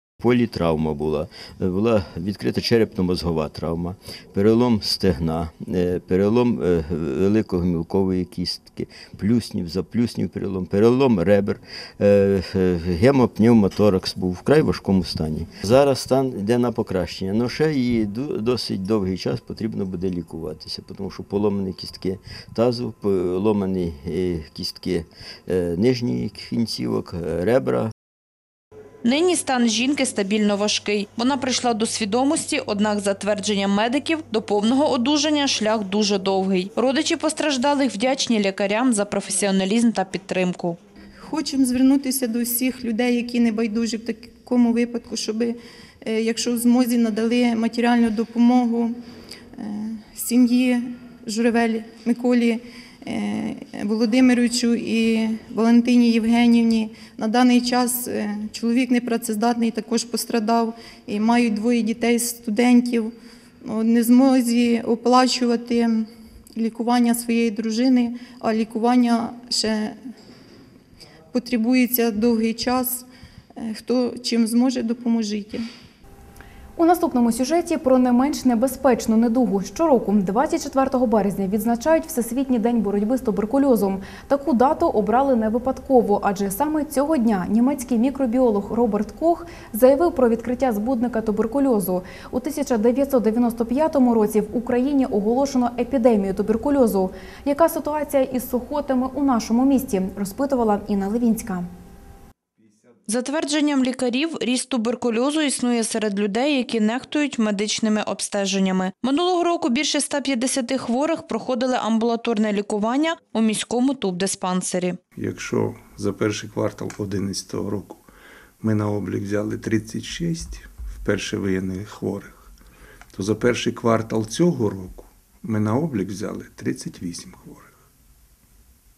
Політравма була, була відкрита черепно-мозгова травма, перелом стегна, е, перелом е, великогмілкової кістки, плюснів, заплюснів перелом, перелом ребер, е, е, гемопневмоторакс був в вкрай важкому стані. Зараз стан йде на покращення, але ще її досить довгий час потрібно буде лікуватися, тому що поломані кістки тазу, поломані е, кістки е, нижніх кінцівок, е, ребра, Нині стан жінки стабільно важкий. Вона прийшла до свідомості, однак, за твердженням медиків, до повного одужання шлях дуже довгий. Родичі постраждалих вдячні лікарям за професіоналізм та підтримку. Хочемо звернутися до всіх людей, які не байдужі в такому випадку, щоб, е, якщо в змозі, надали матеріальну допомогу е, сім'ї Журавель Миколі Володимировичу і Валентині Євгенівні. На даний час е, чоловік непрацездатний також пострадав і мають двоє дітей студентів. Не змозі оплачувати лікування своєї дружини, а лікування ще потребується довгий час. Е, Хто чим зможе, допоможіть. У наступному сюжеті про не менш небезпечну недугу. Щороку, 24 березня, відзначають Всесвітній день боротьби з туберкульозом. Таку дату обрали не випадково, адже саме цього дня німецький мікробіолог Роберт Кох заявив про відкриття збудника туберкульозу. У 1995 році в Україні оголошено епідемію туберкульозу. Яка ситуація із сухотами у нашому місті? Розпитувала Інна Левінська. За твердженням лікарів, ріст туберкульозу існує серед людей, які нехтують медичними обстеженнями. Минулого року більше 150 хворих проходили амбулаторне лікування у міському тубдиспансері. Якщо за перший квартал 2011 року ми на облік взяли 36 вперше виявлених хворих, то за перший квартал цього року ми на облік взяли 38 хворих.